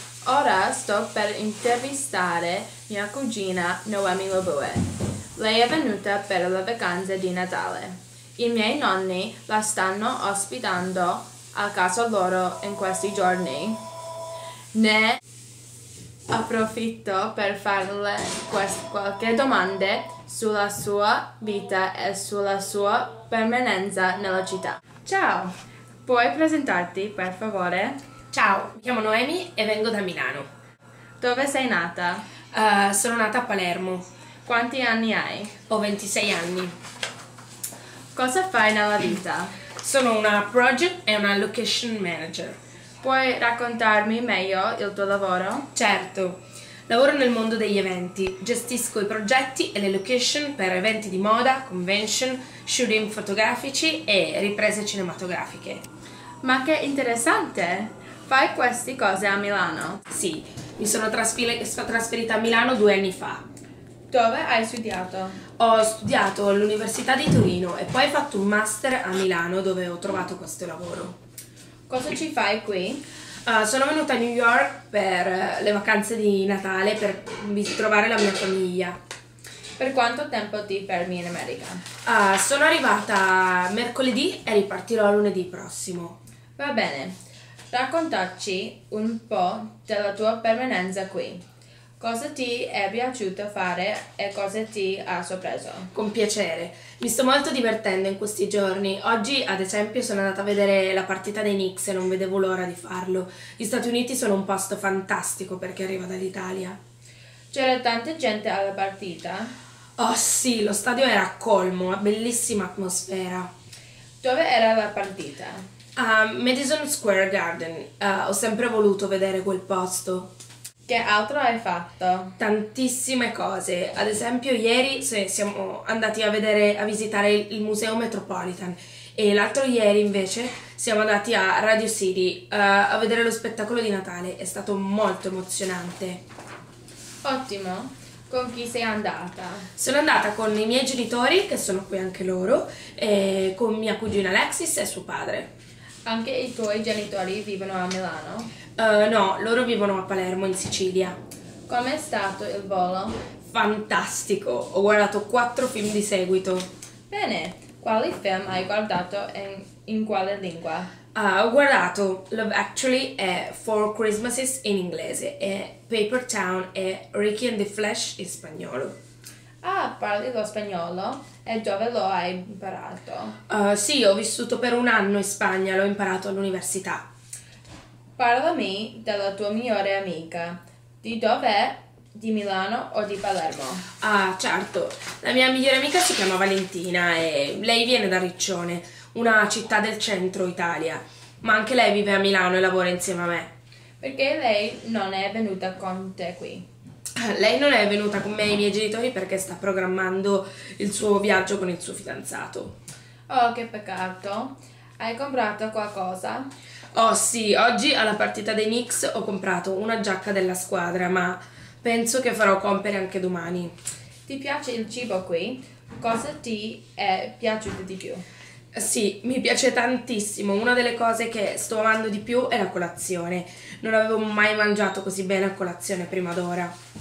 Ora sto per intervistare mia cugina Noemi Lobue. Lei è venuta per le vacanze di Natale. I miei nonni la stanno ospitando a casa loro in questi giorni. Ne approfitto per farle qualche domande sulla sua vita e sulla sua permanenza nella città. Ciao, puoi presentarti per favore? Ciao, mi chiamo Noemi e vengo da Milano. Dove sei nata? Uh, sono nata a Palermo, Quanti anni hai? ho 26 anni. Cosa fai nella vita? Sono una project e una location manager. Puoi raccontarmi meglio il tuo lavoro? Certo, lavoro nel mondo degli eventi, gestisco i progetti e le location per eventi di moda, convention, shooting fotografici e riprese cinematografiche. Ma che interessante! Fai queste cose a Milano. Sì, mi sono trasferita a Milano due anni fa. Dove hai studiato? Ho studiato all'Università di Torino e poi ho fatto un master a Milano dove ho trovato questo lavoro. Cosa ci fai qui? Uh, sono venuta a New York per eh, le vacanze di Natale per trovare la mia famiglia. Per quanto tempo ti fermi in America? Uh, sono arrivata mercoledì e ripartirò lunedì prossimo. Va bene, raccontaci un po' della tua permanenza qui. Cosa ti è piaciuto fare e cosa ti ha sorpreso? Con piacere. Mi sto molto divertendo in questi giorni. Oggi, ad esempio, sono andata a vedere la partita dei Knicks e non vedevo l'ora di farlo. Gli Stati Uniti sono un posto fantastico perché arriva dall'Italia. C'era tanta gente alla partita? Oh sì, lo stadio era colmo, una bellissima atmosfera. Dove era la partita? A Madison Square Garden. Uh, ho sempre voluto vedere quel posto. Che altro hai fatto? Tantissime cose. Ad esempio, ieri siamo andati a vedere, a visitare il, il Museo Metropolitan e l'altro ieri invece siamo andati a Radio City uh, a vedere lo spettacolo di Natale. È stato molto emozionante. Ottimo. Con chi sei andata? Sono andata con i miei genitori, che sono qui anche loro, e con mia cugina Alexis e suo padre. Anche i tuoi genitori vivono a Milano? Uh, no, loro vivono a Palermo, in Sicilia. Com'è stato il volo? Fantastico! Ho guardato quattro film di seguito. Bene, quali film hai guardato e in quale lingua? Ah, ho guardato Love Actually e Four Christmases in inglese e Paper Town e Ricky and the Flash in spagnolo. Ah, parli lo spagnolo? E dove lo hai imparato? Uh, sì, ho vissuto per un anno in Spagna, l'ho imparato all'università. Parlami della tua migliore amica. Di dov'è? Di Milano o di Palermo? Ah, certo, la mia migliore amica si chiama Valentina e lei viene da Riccione, una città del centro Italia, ma anche lei vive a Milano e lavora insieme a me. Perché lei non è venuta con te qui? Lei non è venuta con me e i miei genitori perché sta programmando il suo viaggio con il suo fidanzato. Oh, che peccato. Hai comprato qualcosa? Oh sì, oggi alla partita dei Knicks ho comprato una giacca della squadra, ma penso che farò compere anche domani. Ti piace il cibo qui? Cosa ti è piaciuto di più? Sì, mi piace tantissimo. Una delle cose che sto amando di più è la colazione. Non avevo mai mangiato così bene a colazione prima d'ora.